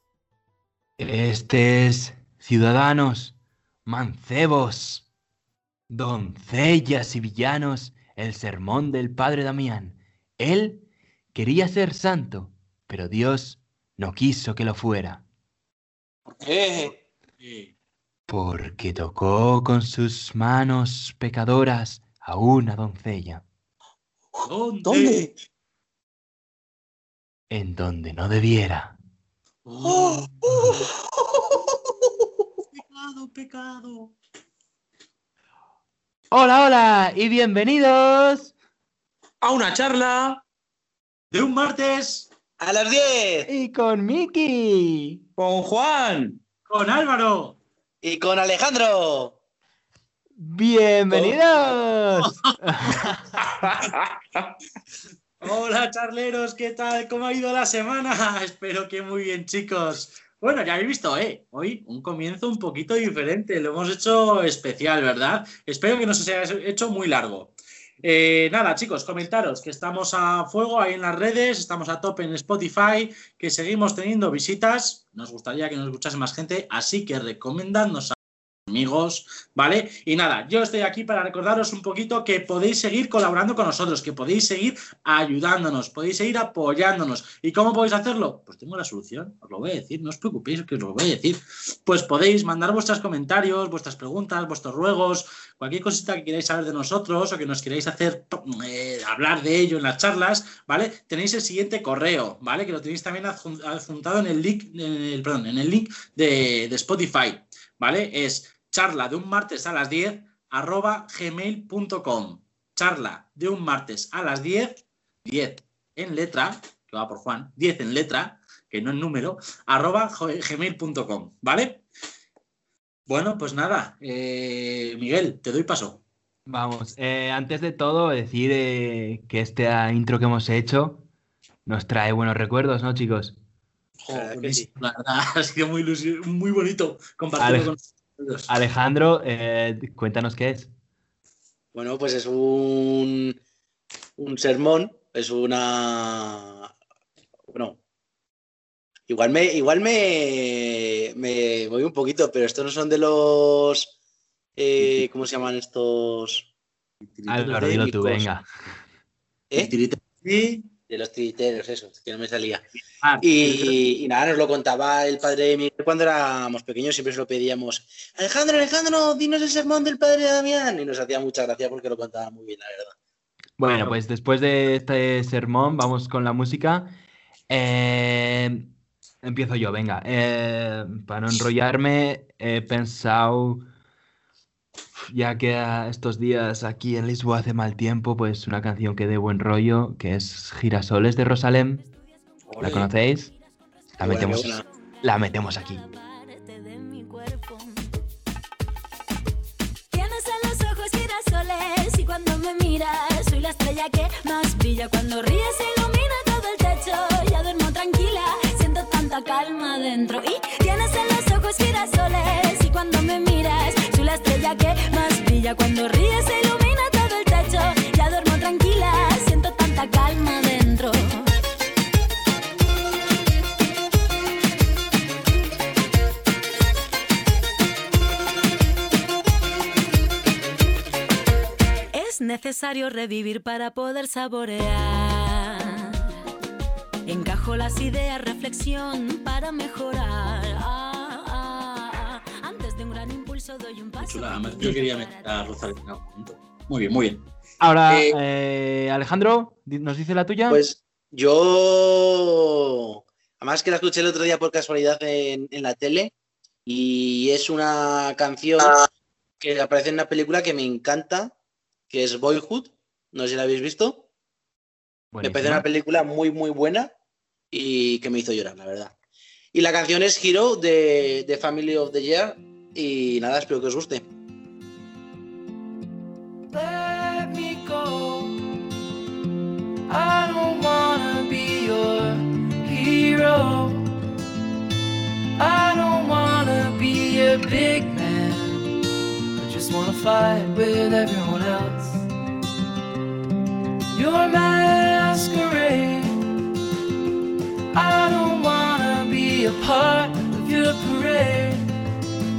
Este es, ciudadanos, mancebos, doncellas y villanos, el sermón del padre Damián. Él quería ser santo, pero Dios no quiso que lo fuera, ¿Por qué? Eh, porque tocó con sus manos pecadoras a una doncella, ¿Dónde? 네. ¿Dónde? en donde no debiera. Oh, 아. Oh, oh. pecado, pecado. Hola, hola y bienvenidos. A una charla. De un martes A las 10. Y con Mickey. Con Juan. con Álvaro. Y con Alejandro. Bienvenidos. Hola charleros, ¿qué tal? ¿Cómo ha ido la semana? Espero que muy bien, chicos. Bueno, ya habéis visto, ¿eh? Hoy un comienzo un poquito diferente, lo hemos hecho especial, ¿verdad? Espero que no se os haya hecho muy largo. Eh, nada, chicos, comentaros que estamos a fuego ahí en las redes, estamos a tope en Spotify, que seguimos teniendo visitas, nos gustaría que nos escuchase más gente, así que recomendadnos a amigos, ¿vale? Y nada, yo estoy aquí para recordaros un poquito que podéis seguir colaborando con nosotros, que podéis seguir ayudándonos, podéis seguir apoyándonos. ¿Y cómo podéis hacerlo? Pues tengo la solución, os lo voy a decir, no os preocupéis que os lo voy a decir. Pues podéis mandar vuestros comentarios, vuestras preguntas, vuestros ruegos, cualquier cosita que queráis saber de nosotros o que nos queráis hacer eh, hablar de ello en las charlas, ¿vale? Tenéis el siguiente correo, ¿vale? Que lo tenéis también adjun- adjuntado en el link, en el, perdón, en el link de, de Spotify, ¿vale? Es charla de un martes a las 10 arroba gmail.com. Charla de un martes a las 10, 10 en letra, que va por Juan, 10 en letra, que no en número, arroba jo- gmail.com, ¿vale? Bueno, pues nada, eh, Miguel, te doy paso. Vamos, eh, antes de todo decir eh, que esta intro que hemos hecho nos trae buenos recuerdos, ¿no, chicos? Joder, que sí. La verdad, ha sido muy, ilusio- muy bonito compartirlo Vale. con nosotros. Alejandro, eh, cuéntanos qué es. Bueno, pues es un, un sermón, es una... Bueno, igual me, igual me, me voy un poquito, pero estos no son de los... eh, ¿Cómo se llaman estos? Álvaro, dilo tú, venga. ¿Eh? Sí, De los trinitarios, eso, que no me salía. ah, Y, y nada, nos lo contaba el padre Miguel cuando éramos pequeños, siempre se lo pedíamos. Alejandro, Alejandro, dinos el sermón del padre Damián. Y nos hacía mucha gracia porque lo contaba muy bien, la verdad. Bueno, pues después de este sermón vamos con la música. Eh, empiezo yo, venga. Eh, para no enrollarme, he pensado, ya que ah, estos días aquí en Lisboa hace mal tiempo, pues una canción que dé buen rollo, que es Girasoles de Rosalén. ¿La Ole. conocéis? La Igual que metemos, una- la metemos aquí. de mi cuerpo. Tienes en los ojos girasoles y cuando me miras soy la estrella que más brilla. Cuando ríes ilumina todo el techo, ya duermo tranquila, siento tanta calma dentro. Y tienes en los ojos girasoles y cuando me miras soy la estrella que más brilla. Cuando ríes ilumina todo el techo, ya duermo tranquila, siento tanta calma dentro. Es necesario revivir para poder saborear. En Dejo las ideas, reflexión para mejorar. Ah, ah, ah. Antes de un gran impulso doy un Qué paso. chula. Además, yo quería meter a Rosalía en algún momento. Muy bien, muy bien. Ahora, Eh, eh, Alejandro, di- ¿nos dice la tuya? Pues yo, además que la escuché el otro día por casualidad en, en la tele y es una canción que aparece en una película que me encanta, que es Boyhood, no sé si la habéis visto. Me parece una Buenísima. película muy, muy buena y que me hizo llorar, la verdad. Y la canción es Hero de, de Family of the Year y nada, espero que os guste. Let me go. I don't wanna be your hero. I don't wanna be a big man. I just wanna fight with everyone else. Your masquerade. I don't wanna be a part of your parade.